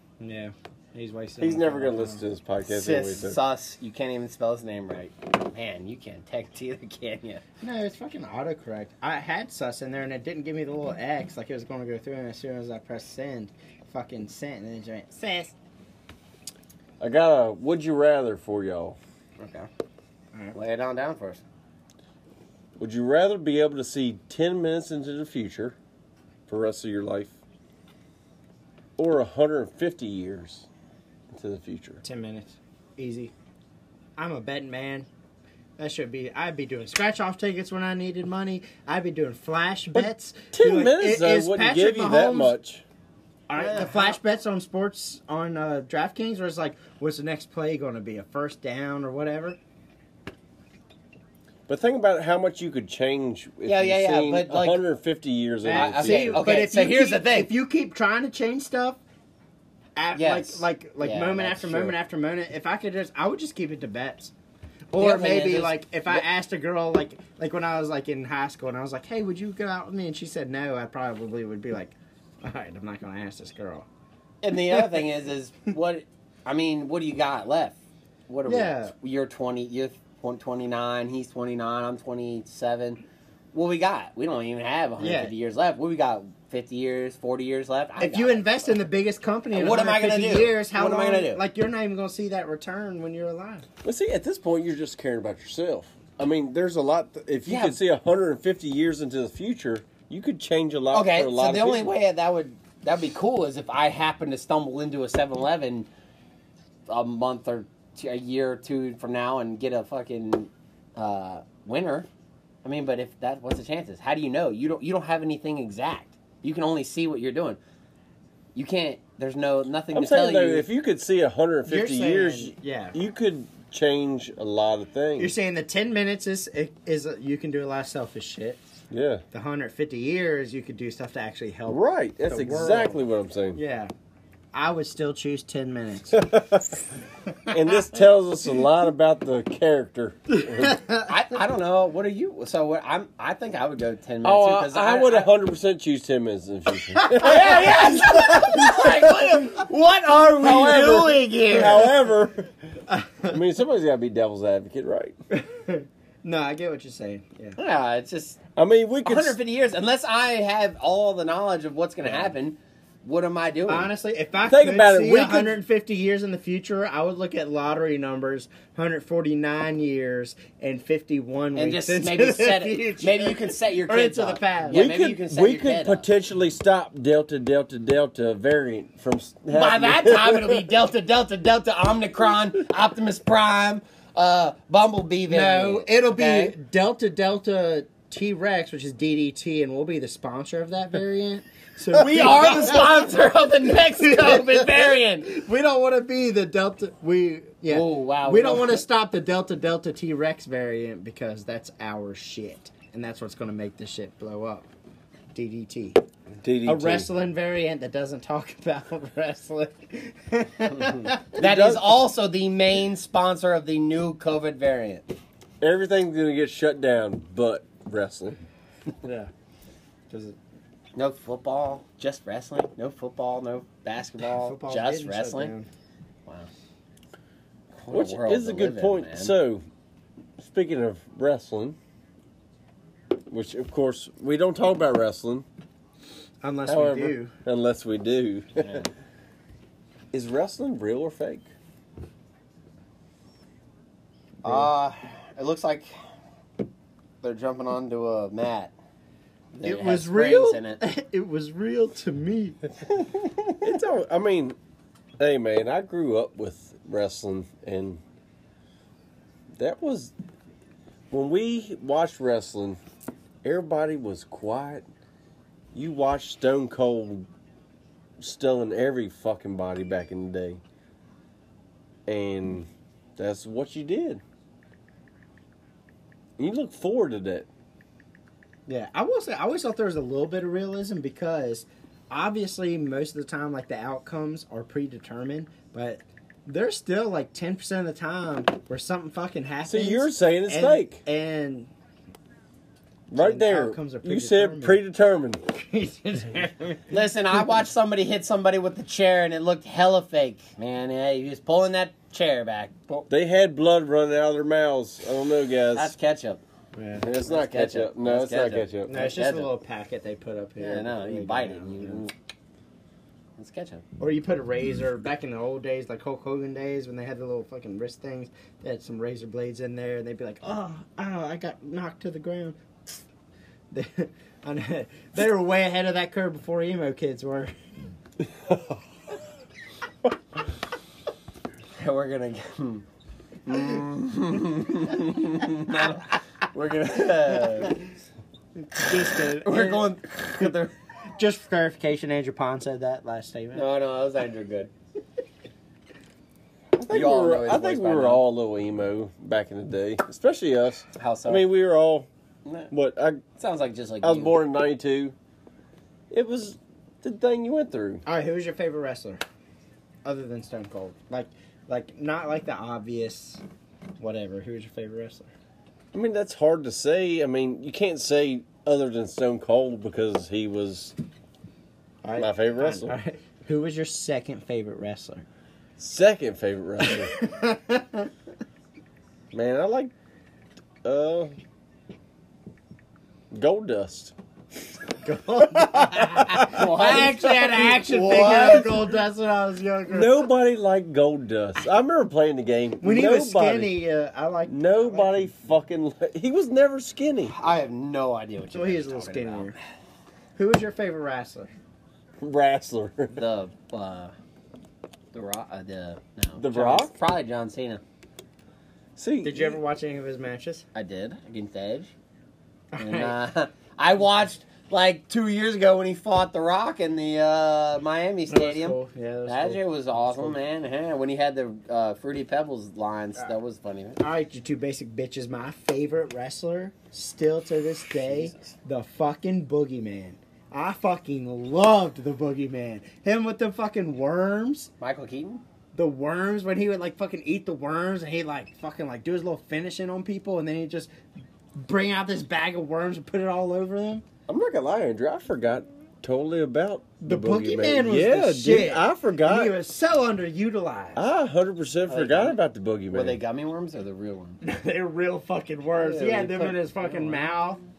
Yeah, he's wasting. He's my never time. going to listen to this podcast anyway. Sis, So. sus, you can't even spell his name right. Man, you can't text either, can you? No, it's fucking autocorrect. I had sus in there and it didn't give me the little X like it was going to go through, and as soon as I pressed send, fucking sent, and then it went sus. I got a would you rather for y'all. Okay. Lay it on down for us. Would you rather be able to see 10 minutes into the future for the rest of your life or 150 years into the future? Ten minutes, easy. I'm a betting man. That should be. I'd be doing scratch off tickets when I needed money. I'd be doing flash bets. 10 Doing- minutes, i- though, is wouldn't Patrick give you that Mahomes- much. All right, the flash bets on sports on uh, DraftKings, where it's like, what's the next play going to be? A first down or whatever? But think about how much you could change if Yeah, you yeah, yeah, seen but, like- 150 years into I- the I see. future. Okay, so you here's the keep, thing. If you keep trying to change stuff, at, Yes. like like like Yeah, moment that's after true. moment after moment, if I could just, I would just keep it to bets. Or other thing maybe is- like if I the- asked a girl like like when I was like in high school and I was like, hey, would you go out with me? And she said no, I probably would be like, all right, I'm not going to ask this girl. And the other thing is, is what I mean, what do you got left? What are Yeah. we? You're 20, you're 29, he's 29, I'm 27. What we got? We don't even have 150 Yeah. years left. What we got? 50 years, 40 years left? I if got you it. invest in the biggest company, in And what am I gonna 150 do? Years, how What am long, I gonna do? Like you're not even gonna see that return when you're alive. But see, at this point, you're just caring about yourself. I mean, there's a lot. th- if you Yeah. could see 150 years into the future, you could change a lot. Okay, for a so lot the of only people. way that would that'd be cool is if I happen to stumble into a 7-Eleven a month or t- a year or two from now and get a fucking uh, winner. I mean, but if that, what's the chances? How do you know? You don't. You don't have anything exact. You can only see what you're doing. You can't. There's no nothing I'm to tell saying though, you. if you could see 150 You're years, saying- yeah. you could change a lot of things. You're saying the ten minutes is is uh, you can do a lot of selfish shit. yeah, The hundred fifty years you could do stuff to actually help. right. That's The world. exactly what I'm saying. Yeah, I would still choose ten minutes. and this tells us a lot about the character. I, I don't know. What are you? So what, I'm. I think I would go ten minutes. oh, too, I, 'cause I would 100 percent choose 10 minutes in the future. Yeah, yes! Like, what are we However- doing here? However, I mean, somebody's got to be devil's advocate, right? no, I get what you're saying. Yeah, Yeah, it's just I mean, we could. 150 years. Unless I have all the knowledge of what's going to happen, what am I doing? honestly, if I Think could about it, see we could- 150 years in the future, I would look at lottery numbers, 149 years and 51 and weeks just into maybe the set it. future. Maybe you can set your Or kids into the up. past. Yeah, we maybe could, you can set we your could kid up. potentially stop Delta, Delta, Delta variant from. s- By happening. that time, it'll be Delta, Delta, Delta, Omnicron, Optimus Prime, uh, Bumblebee. No, variant, it'll be okay? Delta Delta T Rex, which is DDT, and we'll be the sponsor of that variant. So We are the sponsor of the next COVID variant. We don't want to be the Delta. We yeah. Oh, wow. We don't want to stop the Delta Delta T Rex variant because that's our shit, and that's what's going to make this shit blow up. DDT, DDT. a wrestling variant that doesn't talk about wrestling. That does- is also the main sponsor of the new COVID variant. Everything's gonna get shut down, but wrestling. yeah. No football, just wrestling. No football, no basketball, just wrestling. Wow. Which is a good point. So, speaking of wrestling, which of course we don't talk about wrestling, Unless however, we do. unless we do, Yeah. is wrestling real or fake? uh, it looks like they're jumping onto a mat. that It has was springs real. In it. It. was real to me. It's all. I mean, hey man, I grew up with wrestling, and that was when we watched wrestling. Everybody was quiet. You watched Stone Cold stealing every fucking body back in the day, and that's what you did. You look forward to that. Yeah, I will say I always thought there was a little bit of realism because obviously most of the time like the outcomes are predetermined, but there's still like ten percent of the time where something fucking happens. See, you're saying it's and, fake. and Right and there. outcomes are You said predetermined. Listen, I watched somebody hit somebody with the chair and it looked hella fake. Man, yeah, he was pulling that chair back. Pull- They had blood running out of their mouths. I don't know, guys. That's ketchup. Yeah. it's ketchup. not ketchup. No, That's it's not ketchup. ketchup. No, it's just a little packet they put up here. Yeah, no, you Like, bite it. you know. You, it's ketchup. Or you put a razor. Back in the old days, like Hulk Hogan days, when they had the little fucking wrist things, they had some razor blades in there, and they'd be like, "Oh, ow, I got knocked to the ground." They, I know, they were way ahead of that curve before emo kids were. We're gonna. get- hmm. Mm. We're gonna. Just a, we're going. Just for clarification, Andrew Pond said that last statement. No, no, that was Andrew Good. I think, we You all know were, his I think voice we by were now. all a little emo back in the day, especially us. How so? I mean, we were all. Nah, What I sounds like just like I was you. born in '92. It was the thing you went through. All right, who's your favorite wrestler, other than Stone Cold? Like, like not like the obvious, whatever. Who's your favorite wrestler? I mean, that's hard to say. I mean, you can't say other than Stone Cold because he was All right, My favorite fine. wrestler. All right. Who was your second favorite wrestler? second favorite wrestler. Man, I like uh Gold Dust. Oh, I actually had an action figure of Gold Dust when I was younger. Nobody liked Gold Dust. I remember playing the game. When he nobody, was skinny, uh, I liked. nobody fucking. li- He was never skinny. I have no idea what So you're he is a little talking about. skinnier. Who was your favorite wrestler? Wrestler. The uh, the rock. Uh, the no. The John- Rock? Probably John Cena. See, Did you ever watch any of his matches? I did against Edge. And, Alright. uh, I watched like two years ago when he fought The Rock in the uh, Miami That was Stadium. cool. Yeah, that was That cool. shit was awesome, man. Yeah, when he had the uh, Fruity Pebbles lines, that was funny. All right, you two basic bitches. My favorite wrestler, still to this day, Jesus. the fucking Boogeyman. I fucking loved the Boogeyman. Him with the fucking worms, Michael Keaton? the worms when he would like fucking eat the worms and he like fucking like do his little finishing on people and then he just bring out this bag of worms and put it all over them. I'm not gonna lie, Andrew. I forgot totally about The Boogeyman was yeah, the shit. dude, I And forgot. he was so underutilized. I 100 percent Oh, they forgot got it. about the Boogeyman. Were they gummy worms or the real ones? They're real fucking worms. Yeah, he had they them put- in his fucking yeah. mouth.